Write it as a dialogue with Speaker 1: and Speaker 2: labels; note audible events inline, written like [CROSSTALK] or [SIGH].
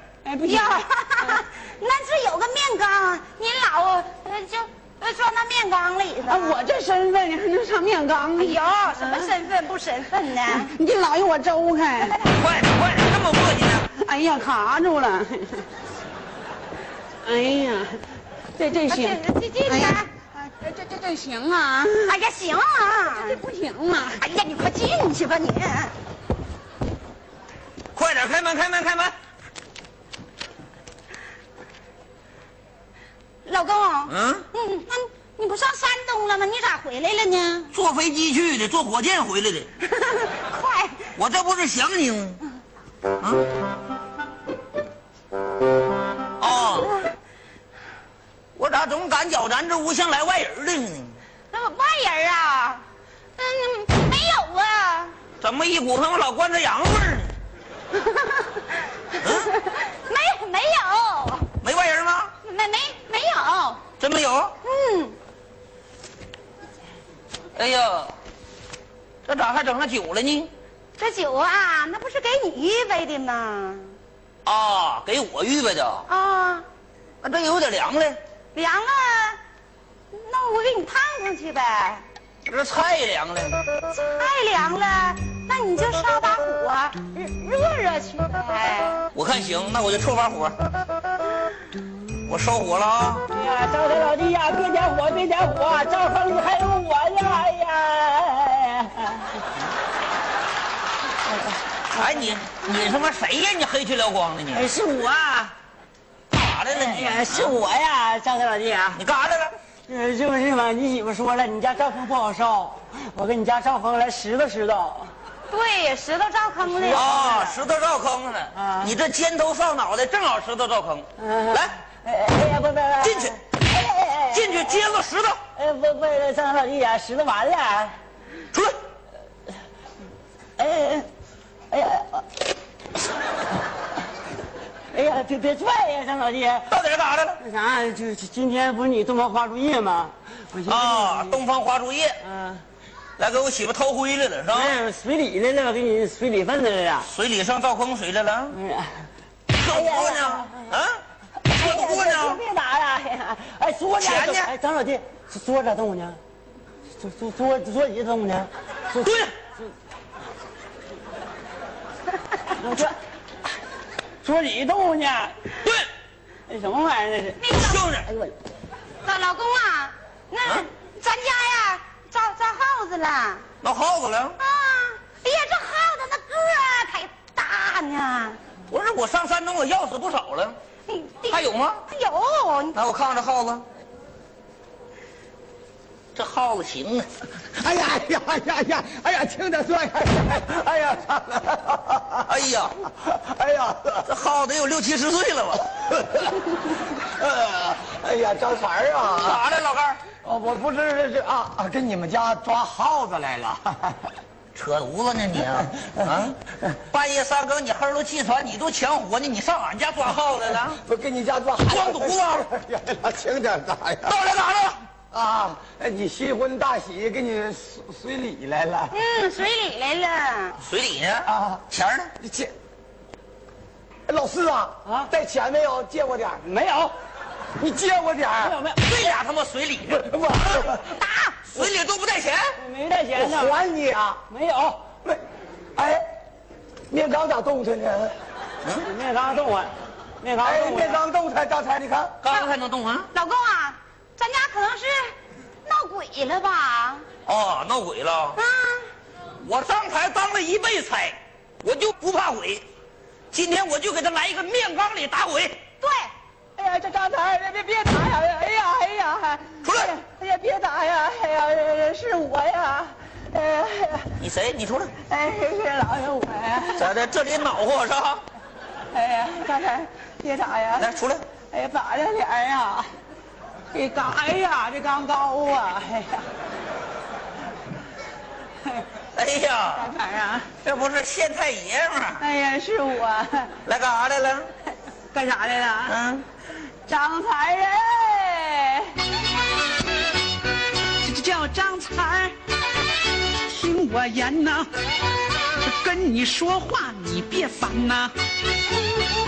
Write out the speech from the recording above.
Speaker 1: 哎，不行
Speaker 2: 哟，， [LAUGHS] 那是有个面缸，您老呃就呃装到面缸里头。
Speaker 1: 啊，我这身份你还能上面缸？
Speaker 2: 哎呦，什么身份不身份呢？
Speaker 1: 你这老让我周开，
Speaker 3: 快点快点，这么磨叽呢？
Speaker 1: 哎呀，卡住了，哎呀，这
Speaker 3: 啊
Speaker 1: 这
Speaker 2: 啊这
Speaker 1: 行，
Speaker 2: 这这
Speaker 1: 哎
Speaker 2: 这，
Speaker 1: 呀这这这这行啊，
Speaker 2: 哎呀，行啊！
Speaker 1: 这不行啊，
Speaker 2: 哎呀，你快进去吧你。
Speaker 3: 快点开门开门开门！
Speaker 2: 老公，
Speaker 3: 嗯，
Speaker 2: 嗯，那你不上山东了吗？你咋回来了呢？
Speaker 3: 坐飞机去的，坐火箭回来的，
Speaker 2: 快，
Speaker 3: 我这不是想你吗？啊？哦，我咋总感觉咱这屋像来外人的呢？
Speaker 2: 那外人啊，嗯，没有啊。
Speaker 3: 怎么一股他妈老棺材洋味儿呢？
Speaker 2: [LAUGHS] 没没有，
Speaker 3: 没外人吗？
Speaker 2: 没没没有，
Speaker 3: 真没有？
Speaker 2: 嗯，
Speaker 3: 哎呀，这咋还整上酒了呢？
Speaker 2: 这酒啊，那不是给你预备的吗？
Speaker 3: 啊，给我预备的，
Speaker 2: 啊，
Speaker 3: 那这有点凉了，
Speaker 2: 凉啊，那我给你烫烫去呗。
Speaker 3: 这菜也凉了。
Speaker 2: 太凉了，那你就烧把火啊，热热热去呗。
Speaker 3: 我看行，那我就凑把火，我烧火了啊！
Speaker 4: 哎呀，张三老弟呀，别点火，别点火，赵凤你还有我呀，哎呀，
Speaker 3: 哎，你你他妈谁呀？你黑去撩光了你？
Speaker 4: 哎，是我啊，
Speaker 3: 干啥来了
Speaker 4: 哎
Speaker 3: 你？啊
Speaker 4: 呀，是我呀，张三老弟啊。
Speaker 3: 你干啥来了？
Speaker 4: 呃，是不是嘛？你媳妇说了，你家赵峰不好烧，我跟你家赵峰来拾掇拾掇。
Speaker 2: 对，石头照坑里。
Speaker 4: 哦
Speaker 3: 啊，石头绕坑了！
Speaker 4: 啊
Speaker 3: 你这尖头上脑袋，正好石头绕坑。
Speaker 4: 嗯
Speaker 3: 来，
Speaker 4: 哎哎呀，不不不，
Speaker 3: 进去，
Speaker 4: 哎哎哎，
Speaker 3: 进去接个石头，
Speaker 4: 哎不不，张老弟呀，拾掇完了，哎
Speaker 3: 出来。
Speaker 4: 哎哎呀，哎呀，别别拽呀，张老弟。
Speaker 3: 到底是干啥来了？
Speaker 4: 那啥，就就今天不是你东方花烛夜吗？我寻思
Speaker 3: 啊，
Speaker 4: 你
Speaker 3: 东方花烛夜，
Speaker 4: 啊，
Speaker 3: 来给我媳妇掏灰来了是吧？
Speaker 4: 哎，随礼来了，我给你随礼份子来了。
Speaker 3: 水里上赵匡水来了，
Speaker 4: 哎呀，
Speaker 3: 说姑娘啊，说姑娘，
Speaker 4: 别打了，哎呀，哎，桌子
Speaker 3: 啊钱呢
Speaker 4: 哎，张老弟，桌子动物呢？桌桌桌桌椅动物呢？桌
Speaker 3: 对了，
Speaker 4: 桌桌椅动物呢？
Speaker 3: 对了，
Speaker 4: 哎，什么玩意儿那是？
Speaker 3: 就是
Speaker 4: 哎呦我，
Speaker 2: 老老公啊，那、
Speaker 3: 啊
Speaker 2: 咱家呀招招耗子了啊！
Speaker 3: 闹耗子了。
Speaker 2: 哎呀，这耗子那个儿才大呢。
Speaker 3: 不是我上山东，我钥匙不少了，
Speaker 2: 你
Speaker 3: 还有吗？
Speaker 2: 有，哎你
Speaker 3: 来，我看看这耗子。这耗子行啊，
Speaker 5: 哎呀哎呀哎呀哎呀！哎呀，听着说，哎呀哎呀，算了
Speaker 3: 哎呀，
Speaker 5: 哎呀，
Speaker 3: 这耗子有六七十岁了吧？
Speaker 5: 呃哎呀，张三儿
Speaker 3: 干
Speaker 5: 啊，
Speaker 3: 啥来，老干儿？
Speaker 5: 哦我不是这这啊啊，跟你们家抓耗子来了。
Speaker 3: 扯犊子呢你啊！ [LAUGHS] 啊，半夜三更你黑了气喘，你都抢活呢，你上俺家抓耗子来了？
Speaker 5: 不跟你家抓光犊子！哎呀，老轻点打呀！
Speaker 3: 到来干啥来了？
Speaker 5: 啊，哎你新婚大喜，给你随随礼来了。
Speaker 2: 嗯，水里来了。
Speaker 3: 水里呢？
Speaker 5: 啊
Speaker 3: 钱儿呢？
Speaker 5: 你借，哎老四啊
Speaker 4: 啊
Speaker 5: 带钱没有？借我点儿
Speaker 4: 没有，
Speaker 5: 你接我点儿。
Speaker 3: 有，这俩他妈随礼呢，
Speaker 5: 我
Speaker 3: 打随礼都不带钱，
Speaker 4: 没带钱呢
Speaker 5: 我，还你啊！
Speaker 4: 没有，
Speaker 5: 没，哎，面缸咋冻着呢？
Speaker 4: 你面缸动啊，面缸
Speaker 5: 哎，
Speaker 4: 动
Speaker 5: 面
Speaker 4: 啊，
Speaker 5: 缸冻才刚才你看，
Speaker 3: 刚才还能动啊？
Speaker 2: 老公啊，咱家可能是闹鬼了吧？
Speaker 3: 哦，闹鬼了
Speaker 2: 啊，！
Speaker 3: 我刚才当了一辈子差，我就不怕鬼，今天我就给他来一个面缸里打鬼，
Speaker 2: 对，
Speaker 1: 哎呀，这刚才别别别打呀！哎呀哎呀，
Speaker 3: 出来！
Speaker 1: 哎呀别打呀！哎呀，是我呀！哎呀
Speaker 3: 你谁？你出来！
Speaker 1: 哎，是老爷我呀！
Speaker 3: 咋的？这里恼火是吧？
Speaker 1: 哎呀，刚才别打呀！
Speaker 3: 来，出来！
Speaker 1: 哎呀，咋的脸儿呀？这刚哎呀，这刚高啊！哎呀，
Speaker 3: 哎呀，
Speaker 1: 干啥呀？
Speaker 3: 这不是县太爷们儿
Speaker 1: 哎呀，是我，
Speaker 3: 来干啥来了？
Speaker 1: 干啥来了？
Speaker 3: 嗯，
Speaker 1: 张才人，这叫张才，听我言呐，跟你说话你别烦呐。